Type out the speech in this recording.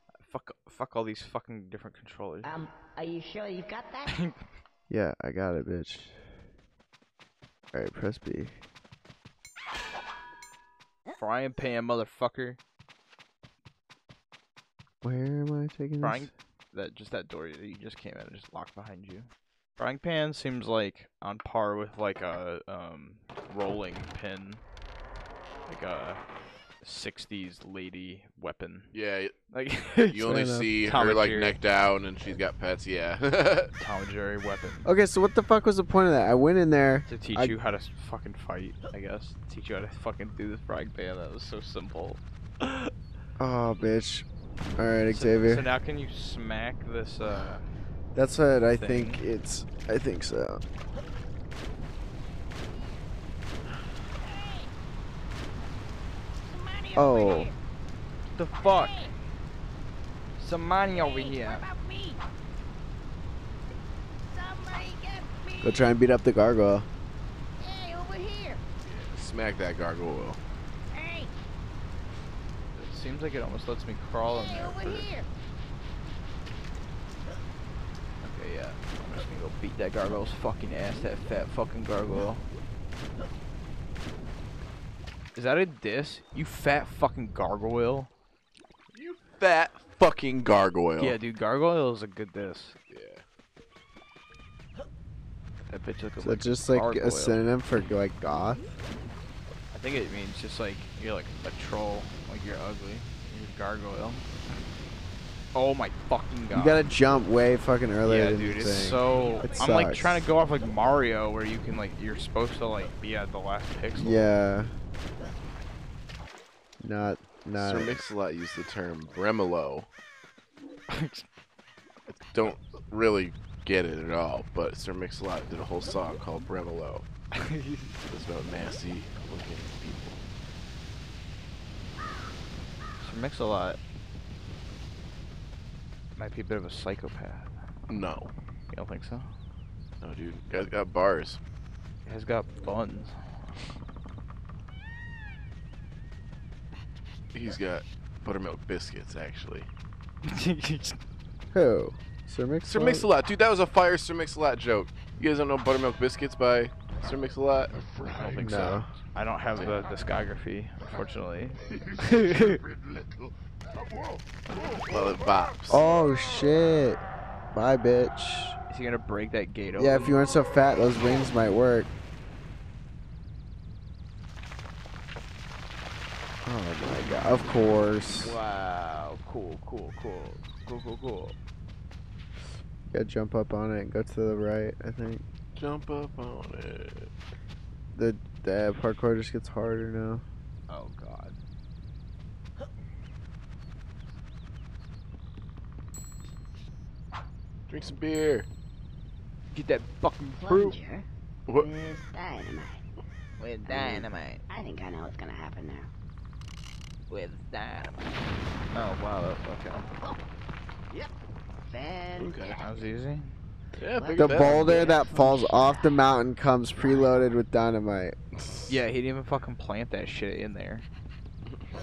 fuck. Fuck all these fucking different controllers. Um, are you sure you've got that? Yeah, I got it, bitch. All right, press B. Frying pan, motherfucker. Where am I taking Frying this? that just that door that you just came out and just locked behind you. Frying pan seems like on par with like a um rolling pin, like a '60s lady weapon. Yeah, Like you only enough. see Tom her and like Jerry. neck down, and she's got pets. Yeah, Tom and Jerry weapon Okay, so what the fuck was the point of that? I went in there. to teach Oh, I- you how to s- fucking fight. I guess teach you how to fucking do this frying pan. That was so simple. Oh, bitch. All right, So- Xavier. So, now can you smack this? uh... That's what I thing. think it's. I think so. Oh, The fuck! Some money over here. go try and beat up the gargoyle. smack that gargoyle. It seems like it almost lets me crawl in there. For... Okay, yeah. I'm just gonna go beat that gargoyle's fucking ass. That fat fucking gargoyle. Is that a diss? You fat fucking gargoyle. You fat fucking gargoyle. Yeah, dude, gargoyle is a good diss. Yeah. That bitch looks So like just like gargoyle. a synonym for like goth. I think it means just like you're like a troll, like you're ugly, you're a gargoyle. Oh my fucking god! You gotta jump way fucking earlier yeah, than dude, you it's think. so. It I'm like sucks. trying to go off like Mario, where you can like you're supposed to like be at the last pixel. yeah. Not not. Sir Mix-a-Lot used the term Bremolo. Don't really get it at all, but Sir Mix-a-Lot did a whole song called Bremolo. It's about nasty looking people. Sir Mix-a-Lot might be a bit of a psychopath. No. You don't think so? No, dude. Guys got bars. He has got buns. He's got buttermilk biscuits, actually. Who? Sir Mix. Sir Mix-a-Lot, dude, that was a fire Sir Mix-a-Lot joke. You guys don't know buttermilk biscuits by Sir Mix-a-Lot? A don't frying think No. I don't have the discography, unfortunately. Stupid little. uh, Whoa, whoa, Well, it bops. Oh shit. Bye, bitch. Is he gonna break that gate open? Yeah, if you weren't so fat, those wings might work. Oh my god. Of course. Wow, cool, cool, cool. Cool, cool, cool. Gotta jump up on it and go to the right, I think. Jump up on it. The the parkour just gets harder now. Oh god. Drink some beer. Get that fucking fruit. Plunger What? is dynamite. With dynamite. I think I know what's gonna happen now. With dynamite. Oh wow, that, okay. Fantastic. That was easy. Yeah, The big The fat. boulder that falls off the mountain comes preloaded with dynamite. Yeah, he didn't even fucking plant that shit in there.